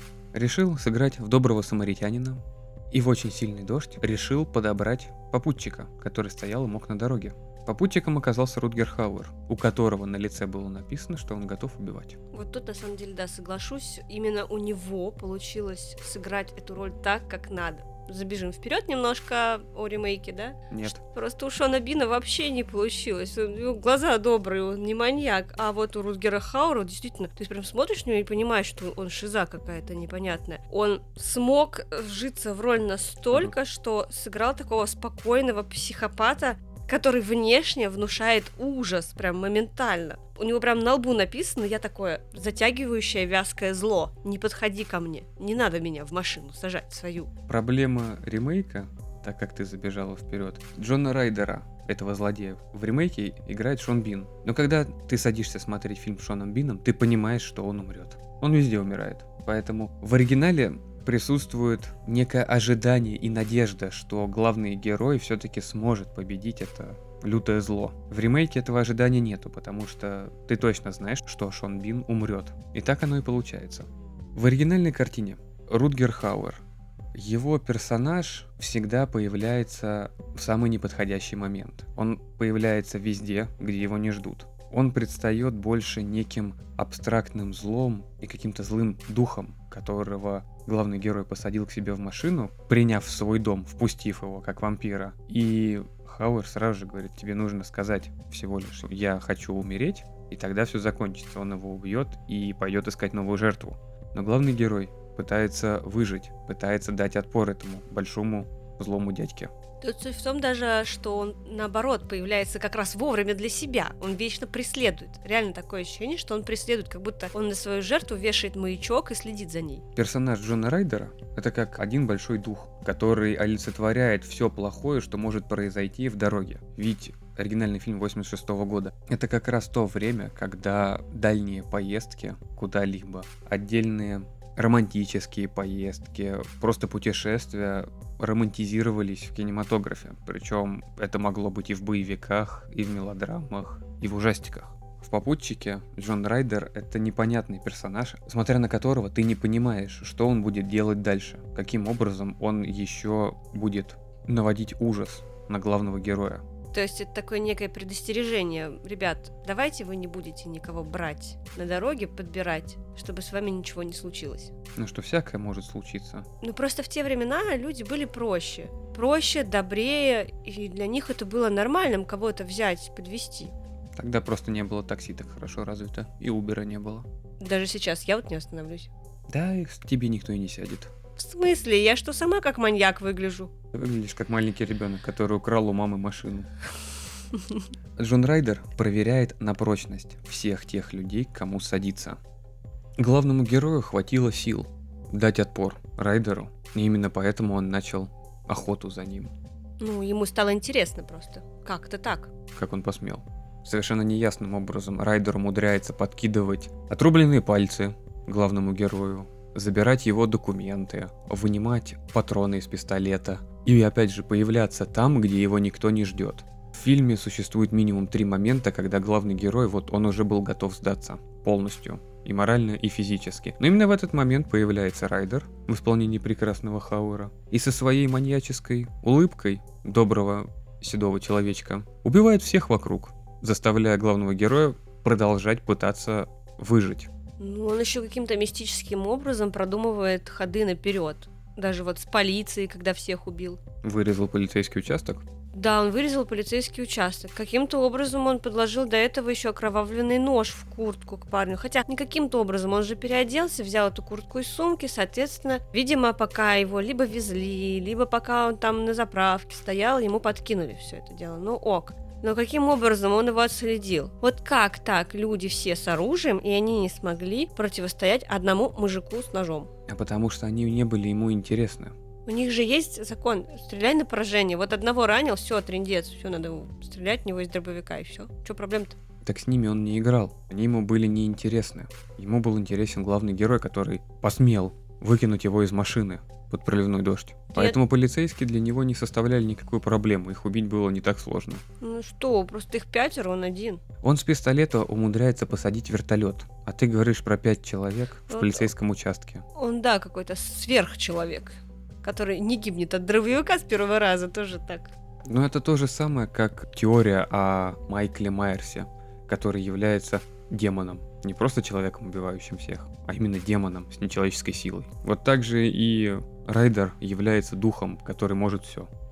Решил сыграть в доброго самаритянина и в очень сильный дождь решил подобрать попутчика, который стоял и мог на дороге. Попутчиком оказался Рутгер Хауэр, у которого на лице было написано, что он готов убивать. Вот тут, на самом деле, да, соглашусь. Именно у него получилось сыграть эту роль так, как надо. Забежим вперед немножко о ремейке, да? Нет, Просто у Шона Бина вообще не получилось. Него глаза добрые, он не маньяк. А вот у Рутгера Хаура действительно, ты прям смотришь на него и понимаешь, что он шиза какая-то непонятная. Он смог вжиться в роль настолько, что сыграл такого спокойного психопата, который внешне внушает ужас прям моментально. У него прям на лбу написано, я такое затягивающее вязкое зло. Не подходи ко мне. Не надо меня в машину сажать свою. проблема ремейка, так как ты забежала вперед, Джона Райдера, этого злодея, в ремейке играет Шон Бин. Но когда ты садишься смотреть фильм с Шоном Бином, ты понимаешь, что он умрет. Он везде умирает. Поэтому в оригинале присутствует некое ожидание и надежда, что главный герой все-таки сможет победить это лютое зло. В ремейке этого ожидания нету, потому что ты точно знаешь, что Шон Бин умрет. И так оно и получается. В оригинальной картине Рутгер Хауэр. Его персонаж всегда появляется в самый неподходящий момент. Он появляется везде, где его не ждут. Он предстает больше неким абстрактным злом и каким-то злым духом, которого главный герой посадил к себе в машину, приняв в свой дом, впустив его как вампира. И Хауэр сразу же говорит, тебе нужно сказать всего лишь, я хочу умереть, и тогда все закончится. Он его убьет и пойдет искать новую жертву. Но главный герой пытается выжить, пытается дать отпор этому большому злому дядьке. Тут суть в том даже, что он, наоборот, появляется как раз вовремя для себя. Он вечно преследует. Реально такое ощущение, что он преследует, как будто он на свою жертву вешает маячок и следит за ней. Персонаж Джона Райдера — это как один большой дух, который олицетворяет все плохое, что может произойти в дороге. Ведь оригинальный фильм 86 года. Это как раз то время, когда дальние поездки куда-либо, отдельные романтические поездки, просто путешествия романтизировались в кинематографе. Причем это могло быть и в боевиках, и в мелодрамах, и в ужастиках. В «Попутчике» Джон Райдер — это непонятный персонаж, смотря на которого ты не понимаешь, что он будет делать дальше, каким образом он еще будет наводить ужас на главного героя. То есть это такое некое предостережение. Ребят, давайте вы не будете никого брать на дороге, подбирать, чтобы с вами ничего не случилось. Ну что всякое может случиться. Ну просто в те времена люди были проще. Проще, добрее, и для них это было нормальным кого-то взять, подвести. Тогда просто не было такси так хорошо развито, и Убера не было. Даже сейчас я вот не остановлюсь. Да, к тебе никто и не сядет. В смысле? Я что, сама как маньяк выгляжу? Ты выглядишь как маленький ребенок, который украл у мамы машину. Джон Райдер проверяет на прочность всех тех людей, кому садится. Главному герою хватило сил дать отпор Райдеру, и именно поэтому он начал охоту за ним, Ну, ему стало интересно просто. Как-то так. как он посмел. Совершенно неясным образом Райдер умудряется подкидывать отрубленные пальцы главному герою, забирать его документы, вынимать патроны из пистолета и опять же появляться там, где его никто не ждет. В фильме существует минимум три момента, когда главный герой, вот он уже был готов сдаться полностью, и морально, и физически. Но именно в этот момент появляется Райдер в исполнении прекрасного Хауэра и со своей маньяческой улыбкой доброго седого человечка убивает всех вокруг, заставляя главного героя продолжать пытаться выжить. Ну, он еще каким-то мистическим образом продумывает ходы наперед. Даже вот с полицией, когда всех убил. Вырезал полицейский участок. Да, он вырезал полицейский участок. Каким-то образом он подложил до этого еще окровавленный нож в куртку к парню. Хотя не каким-то образом, он же переоделся, взял эту куртку из сумки, соответственно, видимо, пока его либо везли, либо пока он там на заправке стоял, ему подкинули все это дело. Ну ок. Но каким образом он его отследил? Вот как так люди все с оружием, и они не смогли противостоять одному мужику с ножом? А потому что они не были ему интересны. У них же есть закон, стреляй на поражение. Вот одного ранил, все, трендец, все, надо стрелять в него из дробовика, и все. Что проблема-то? Так с ними он не играл. Они ему были неинтересны. Ему был интересен главный герой, который посмел выкинуть его из машины под проливной дождь. Поэтому полицейские для него не составляли никакой проблемы, их убить было не так сложно. Ну что, просто их пятеро, он один. Он с пистолета умудряется посадить вертолет, а ты говоришь про пять человек в Вот. полицейском участке. Он, да, какой-то сверхчеловек, который не гибнет от дробовика с первого раза, тоже так. Но это то же самое, как теория о Майкле Майерсе, который является демоном. Не просто человеком, убивающим всех, а именно демоном с нечеловеческой силой. Вот так же и Райдер является духом, который может все.